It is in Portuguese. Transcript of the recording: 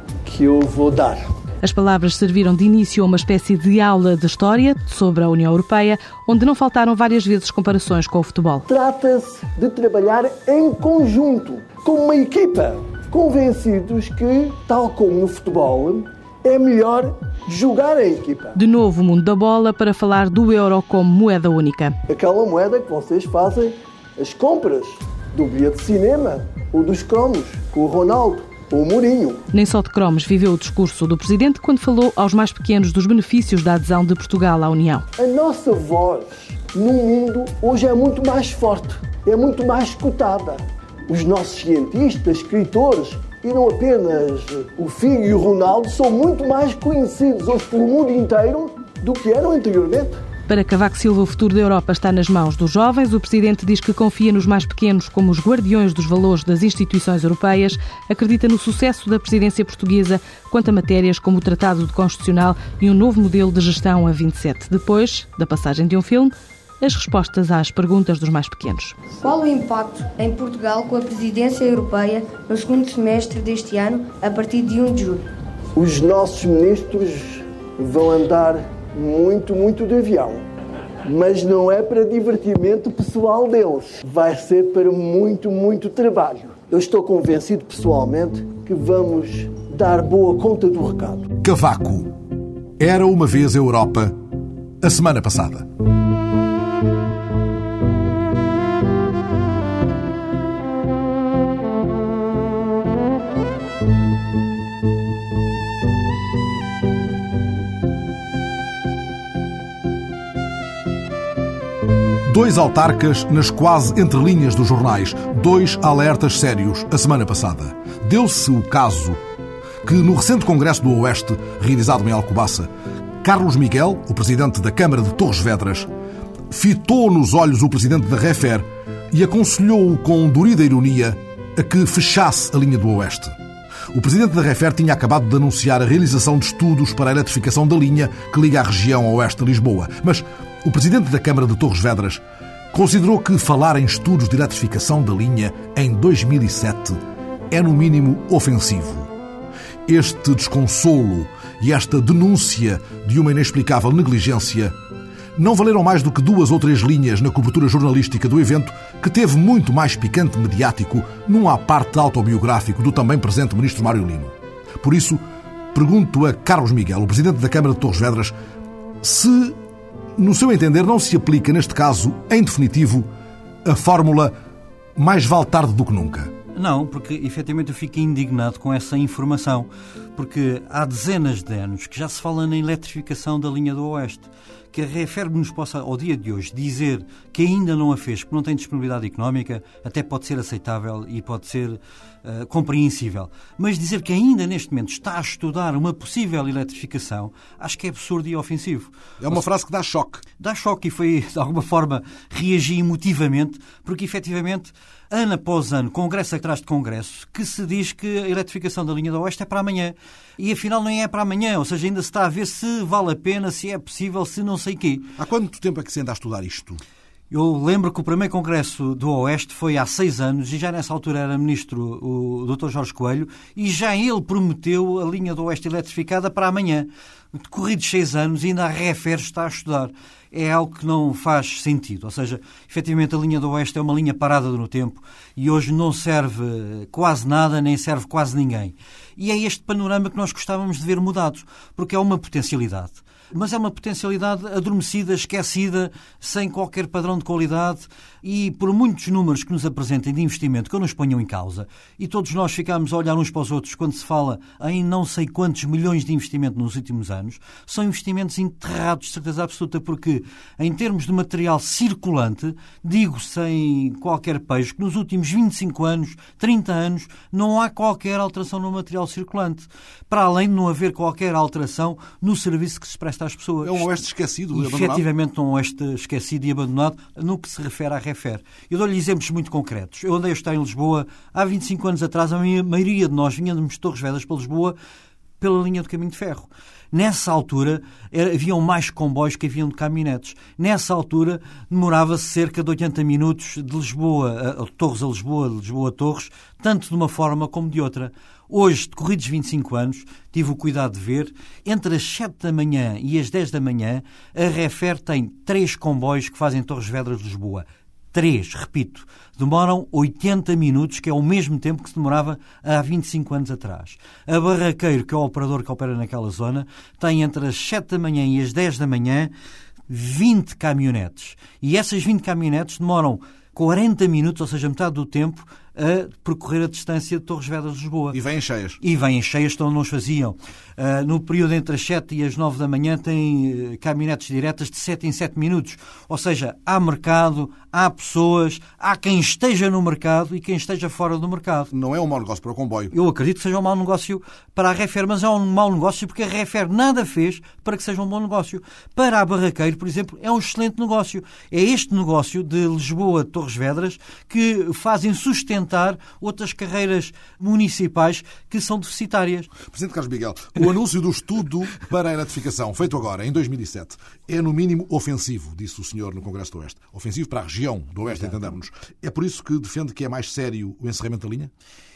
que eu vou dar. As palavras serviram de início a uma espécie de aula de história sobre a União Europeia, onde não faltaram várias vezes comparações com o futebol. Trata-se de trabalhar em conjunto, como uma equipa convencidos que, tal como no futebol, é melhor jogar a equipa. De novo, o mundo da bola para falar do euro como moeda única. Aquela moeda que vocês fazem as compras do bilhete de cinema ou dos cromos com o Ronaldo ou o Mourinho. Nem só de cromos viveu o discurso do Presidente quando falou aos mais pequenos dos benefícios da adesão de Portugal à União. A nossa voz no mundo hoje é muito mais forte, é muito mais escutada. Os nossos cientistas, escritores e não apenas o Figo e o Ronaldo são muito mais conhecidos hoje pelo mundo inteiro do que eram anteriormente. Para Cavaco Silva, o futuro da Europa está nas mãos dos jovens. O presidente diz que confia nos mais pequenos como os guardiões dos valores das instituições europeias, acredita no sucesso da presidência portuguesa quanto a matérias como o Tratado de Constitucional e um novo modelo de gestão a 27. Depois da passagem de um filme, as respostas às perguntas dos mais pequenos. Qual o impacto em Portugal com a presidência europeia no segundo semestre deste ano, a partir de 1 de julho? Os nossos ministros vão andar muito, muito de avião. Mas não é para divertimento pessoal deles. Vai ser para muito, muito trabalho. Eu estou convencido pessoalmente que vamos dar boa conta do recado. Cavaco. Era uma vez a Europa, a semana passada. Dois autarcas nas quase entrelinhas dos jornais, dois alertas sérios a semana passada. Deu-se o caso que, no recente Congresso do Oeste, realizado em Alcobaça, Carlos Miguel, o presidente da Câmara de Torres Vedras, fitou nos olhos o presidente da Refer e aconselhou-o com dorida ironia a que fechasse a linha do Oeste. O presidente da Refer tinha acabado de anunciar a realização de estudos para a eletrificação da linha que liga a região oeste de Lisboa, mas o presidente da Câmara de Torres Vedras considerou que falar em estudos de eletrificação da linha em 2007 é, no mínimo, ofensivo. Este desconsolo e esta denúncia de uma inexplicável negligência não valeram mais do que duas ou três linhas na cobertura jornalística do evento, que teve muito mais picante mediático num à parte autobiográfico do também presente ministro Mário Lino. Por isso, pergunto a Carlos Miguel, o presidente da Câmara de Torres Vedras, se no seu entender, não se aplica neste caso, em definitivo, a fórmula mais vale tarde do que nunca? Não, porque efetivamente eu fico indignado com essa informação, porque há dezenas de anos que já se fala na eletrificação da linha do Oeste que a Referb nos possa, ao dia de hoje, dizer que ainda não a fez porque não tem disponibilidade económica, até pode ser aceitável e pode ser uh, compreensível. Mas dizer que ainda neste momento está a estudar uma possível eletrificação, acho que é absurdo e ofensivo. É uma frase que dá choque. Dá choque e foi, de alguma forma, reagir emotivamente, porque efetivamente ano após ano, congresso atrás de congresso, que se diz que a eletrificação da linha do Oeste é para amanhã. E afinal não é para amanhã, ou seja, ainda se está a ver se vale a pena, se é possível, se não sei quê. Há quanto tempo é que se anda a estudar isto? Eu lembro que o primeiro congresso do Oeste foi há seis anos e já nessa altura era ministro o Dr. Jorge Coelho e já ele prometeu a linha do Oeste eletrificada para amanhã. Decorridos seis anos e ainda a Refer está a estudar. É algo que não faz sentido. Ou seja, efetivamente a linha do Oeste é uma linha parada no tempo e hoje não serve quase nada nem serve quase ninguém. E é este panorama que nós gostávamos de ver mudado, porque é uma potencialidade mas é uma potencialidade adormecida, esquecida, sem qualquer padrão de qualidade e por muitos números que nos apresentem de investimento que não nos ponham em causa. E todos nós ficamos a olhar uns para os outros quando se fala em não sei quantos milhões de investimento nos últimos anos, são investimentos enterrados de certeza absoluta, porque em termos de material circulante, digo sem qualquer peixe, que nos últimos 25 anos, 30 anos, não há qualquer alteração no material circulante, para além de não haver qualquer alteração no serviço que se presta às pessoas. É um oeste esquecido e abandonado. Efetivamente, um oeste esquecido e abandonado no que se refere à Eu dou-lhe exemplos muito concretos. Eu andei a estar em Lisboa há 25 anos atrás, a maioria de nós vinhamos de Torres Vedras para Lisboa pela linha do caminho de ferro. Nessa altura haviam mais comboios que haviam de caminhonetes. Nessa altura demorava-se cerca de 80 minutos de Lisboa a Torres a Lisboa, de Lisboa a Torres, tanto de uma forma como de outra. Hoje, decorridos 25 anos, tive o cuidado de ver, entre as 7 da manhã e as 10 da manhã, a Refer tem três comboios que fazem Torres Vedras de Lisboa Três, repito, demoram 80 minutos, que é o mesmo tempo que se demorava há 25 anos atrás. A Barraqueiro, que é o operador que opera naquela zona, tem entre as 7 da manhã e as 10 da manhã 20 caminhonetes. E essas 20 caminhonetes demoram 40 minutos, ou seja, metade do tempo, a percorrer a distância de Torres Vedras de Lisboa. E vêm cheias. E vêm cheias, então não os faziam. Uh, no período entre as 7 e as 9 da manhã tem uh, caminhonetes diretas de 7 em 7 minutos. Ou seja, há mercado, há pessoas, há quem esteja no mercado e quem esteja fora do mercado. Não é um mau negócio para o comboio. Eu acredito que seja um mau negócio para a Refer, mas é um mau negócio porque a Refer nada fez para que seja um bom negócio. Para a Barraqueiro, por exemplo, é um excelente negócio. É este negócio de Lisboa Torres Vedras que fazem sustentar outras carreiras municipais que são deficitárias. Presidente Carlos Miguel, o anúncio do estudo para a eletrificação, feito agora, em 2007, é no mínimo ofensivo, disse o senhor no Congresso do Oeste. Ofensivo para a região do Oeste, entendamos-nos. É por isso que defende que é mais sério o encerramento da linha?